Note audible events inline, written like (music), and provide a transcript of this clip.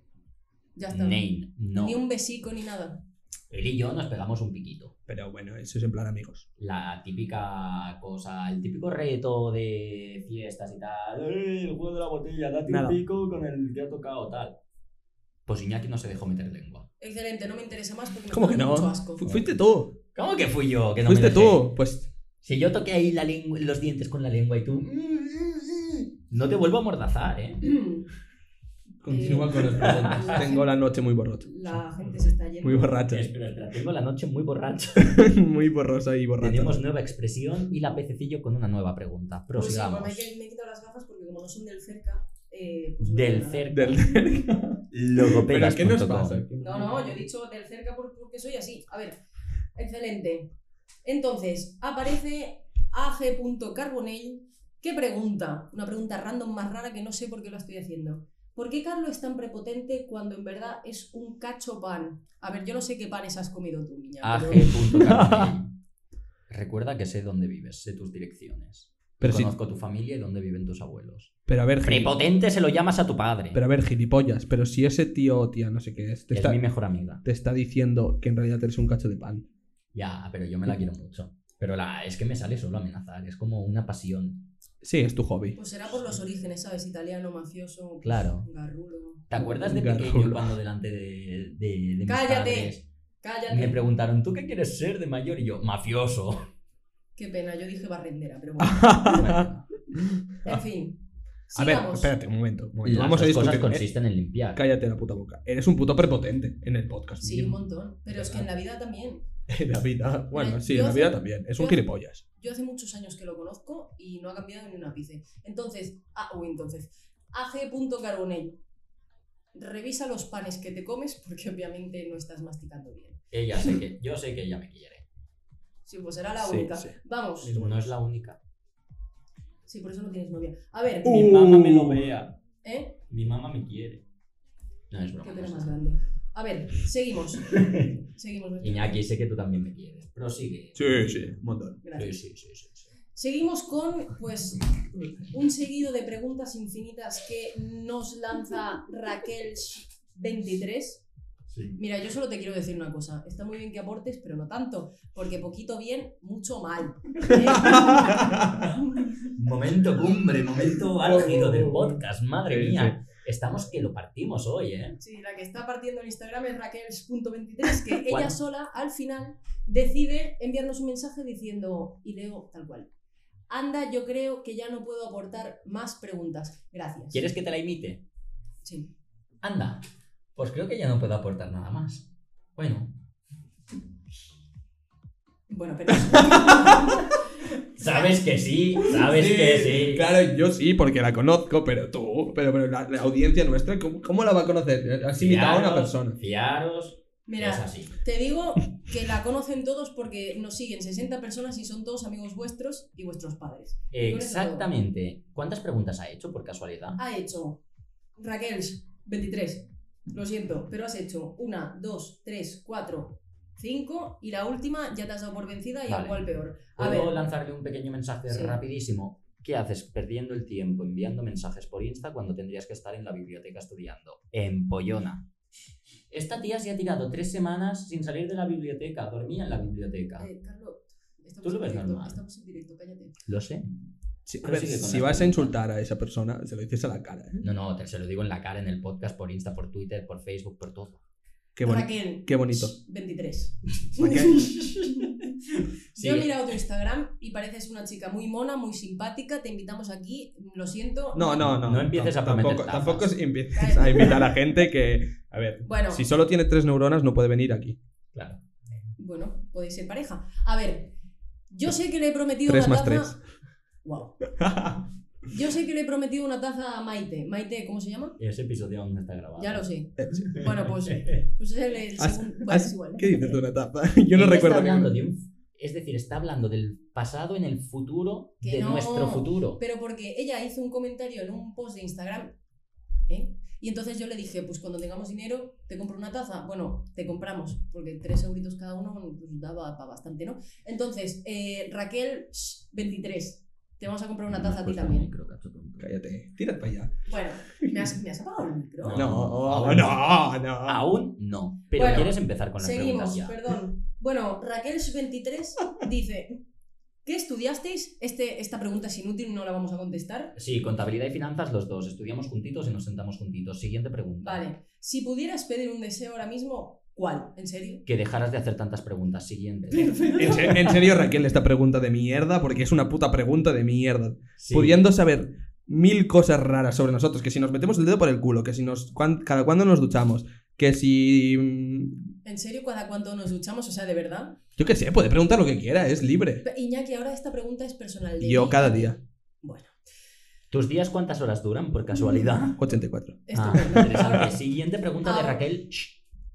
Ya está. Nein, no. Ni un besico ni nada. Él y yo nos pegamos un piquito. Pero bueno, eso es en plan amigos. La típica cosa, el típico reto de fiestas y tal. "Eh, El juego de la botella, date Nada. un pico con el que ha tocado tal. Pues Iñaki no se dejó meter lengua. Excelente, no me interesa más porque me ¿Cómo está que dando no? mucho asco. Fu- fuiste tú. ¿Cómo que fui yo? Que no me fuiste dejé? tú. Pues Si yo toqué ahí la lengua, los dientes con la lengua y tú. "Mm, No te vuelvo a mordazar, ¿eh? continúa con las Eh. preguntas. (laughs) Tengo la noche muy borrocha. (clears throat) La gente se está yendo. Muy borracha. Espera, espera, tengo la noche muy borracha. Eh. (laughs) muy borrosa y borracha. Tenemos nueva expresión y la pececillo con una nueva pregunta. Pues sí, Prosigamos. me, he- me he quitado las gafas porque como no son del cerca, eh, pues no Del veo nada. cerca. (laughs) Del- (laughs) ¿Pero qué nos logopedas.com. pasa? No, no, yo he dicho del cerca por- porque soy así. A ver, excelente. Entonces, aparece AG.Carbonell que pregunta, una pregunta random más rara que no sé por qué lo estoy haciendo. ¿Por qué Carlos es tan prepotente cuando en verdad es un cacho pan? A ver, yo no sé qué panes has comido tú, niña. pero- AG.carmen. (laughs) Recuerda que sé dónde vives, sé tus direcciones. Pero, sí- Conozco tu familia y dónde viven tus abuelos. pero a ver, gili- Prepotente se lo llamas a tu padre. pero a ver, gilipollas. Pero si ese tío o tía, no sé qué es, te es está, mi mejor amiga. te está diciendo que en realidad eres un cacho de pan. Ya, pero yo me la quiero mucho. Pero la, es que me sale solo amenazar, es como una pasión. Sí, es tu hobby. Pues será por los orígenes, ¿sabes? Italiano, mafioso, pues, Claro. garrulo. ¿Te acuerdas de Garrulo. pequeño cuando delante de, de, de mis Cállate. padres me Cállate. preguntaron, ¿tú qué quieres ser de mayor? Y yo, (laughs) mafioso. Qué pena, yo dije barrendera, pero bueno. Bueno, En fin. A ver, sigamos. espérate, un momento. un momento. las Vamos a dos cosas discutir. Eh, consisten en limpiar. Cállate la puta boca. Eres un puto prepotente en el podcast. Sí, un mínimo. montón. Pero es que en la vida también. (laughs) En la vida. Bueno, Ay, sí, yo en la hace- vida también. Es un yo- gilipollas. Yo hace muchos años que lo conozco y no ha cambiado ni un ápice. Entonces, ah, uy, entonces, AG.Carbonell. Revisa los panes que te comes porque obviamente no estás masticando bien. Ella sé que, yo sé que ella me quiere. Sí, pues será la Sí, única. sí. Vamos. No es la única. Sí, por eso no tienes novia. A ver, Uh. Mi mamá me lo vea. ¿eh? Mi mamá me quiere. No es broma. Qué no pena es más nada. grande. A ver, seguimos. (laughs) Seguimos. nuestra- Iñaki, sé que tú también me quieres. Prosigue. un montón. Sí, Gracias. sí, sí, sí, sí. Seguimos con, pues, un seguido de preguntas infinitas que nos lanza Raquel 23. Mira, yo solo te quiero decir una cosa. Está muy bien que aportes, pero no tanto. Porque poquito bien, mucho mal. Momento cumbre, momento álgido del podcast. Madre Oh. Sí, mía. Estamos que lo partimos hoy, ¿eh? Sí, la que está partiendo en Instagram es Raquel.23, que ella Bueno. sola, al final, decide enviarnos un mensaje diciendo, y leo tal cual. Anda, yo creo que ya no puedo aportar más preguntas. Gracias. ¿Quieres que te la imite? Sí. Anda. Pues creo que ya no puedo aportar nada más. Bueno. Bueno, pero... Sabes que sí, sabes que sí. Claro, yo sí, porque la conozco, pero tú, pero, pero la, la audiencia nuestra, ¿cómo, cómo la va a conocer? Has imitado a una Fiaros, persona. Fiaros, Mira, es así. Te digo que la conocen todos porque nos siguen 60 personas y son todos amigos vuestros y vuestros padres. con eso todo. Exactamente. ¿Cuántas preguntas ha hecho por casualidad? ha hecho Raquel 23. Lo siento, pero has hecho una, dos, tres, cuatro, cinco y la última ya te has dado por vencida y Vale. al cual peor. A ¿Puedo ver, lanzarle un pequeño mensaje Sí. rapidísimo? ¿Qué haces perdiendo el tiempo enviando mensajes por Insta cuando tendrías que estar en la biblioteca estudiando? Empollona. Esta tía se ha tirado tres semanas sin salir de la biblioteca, dormía en la biblioteca. Eh, Carlos, estamos Tú lo en ves directo, normal. Estamos en directo, cállate. Lo sé. Si, a Pero ver, sigue con si la vas pregunta. a insultar a esa persona, se lo dices a la cara. ¿eh? No, no, te, se lo digo en la cara, en el podcast, por Insta, por Twitter, por Facebook, por todo. Qué, boni- Raquel, qué (laughs) bonito. 23. Raquel. (laughs) Yo he Sigue. mirado tu Instagram y pareces una chica muy mona, muy simpática. Te invitamos aquí, lo siento. No, no, no. No empieces a prometer tampoco, tazas. tampoco (laughs) empieces a invitar a gente que. A ver, Bueno, si solo tiene tres neuronas, no puede venir aquí. Claro. bueno, podéis ser pareja. A ver, yo sé que le he prometido Tres una más taza. tres. Guau. Yo sé que le he prometido una taza a Maite. Maite, ¿cómo se llama? Ese episodio aún no está grabado. Ya lo sé. Eh, sí. Bueno, (laughs) pues, pues es el, el Has- segundo. Bueno, has- es igual. ¿eh? ¿Qué dices tú, Natapa? (laughs) Yo no Ella Está recuerdo. hablando ninguna. de un- es decir, está hablando del pasado en el futuro, Que de no. nuestro futuro. Pero porque ella hizo un comentario en un post de Instagram. ¿eh? Y entonces yo le dije, pues cuando tengamos dinero, te compro una taza. Bueno, te compramos, porque tres euritos cada uno pues, daba para bastante, ¿no? Entonces, eh, Raquel, shh, 23. Te vamos a comprar una taza a Pues ti también. Cállate, tírate para allá. Bueno, ¿me has, me has apagado el micro? No. No, no, Ahora no. Aún no. Pero Ah. Bueno, quieres empezar con las Seguimos, preguntas ya. perdón. Bueno, Raquel23 dice: ¿Qué estudiasteis? Este, esta pregunta es inútil, no la vamos a contestar. Sí, contabilidad y finanzas los dos. Estudiamos juntitos y nos sentamos juntitos. Siguiente pregunta. Vale, si pudieras pedir un deseo ahora mismo, ¿cuál? ¿En (laughs) serio? Que dejaras de hacer tantas preguntas. Siguiente. En, se- en serio, Raquel, esta pregunta de mierda, porque es una puta pregunta de mierda. Sí. Pudiendo saber mil cosas raras sobre nosotros, que si nos metemos el dedo por el culo, que si nos. cuán- cada cuándo nos duchamos, que si. mm, ¿En serio cada cuánto nos duchamos? O sea, de verdad. Yo qué sé, puede preguntar lo que quiera, es libre. Pe- Iñaki, ahora esta pregunta es personal. de Yo ti. cada día. Bueno, ¿Tus días cuántas horas duran por (laughs) casualidad? 84. Ah, estupendo. interesante. Ahora, Siguiente pregunta de Ah. Raquel. Shh.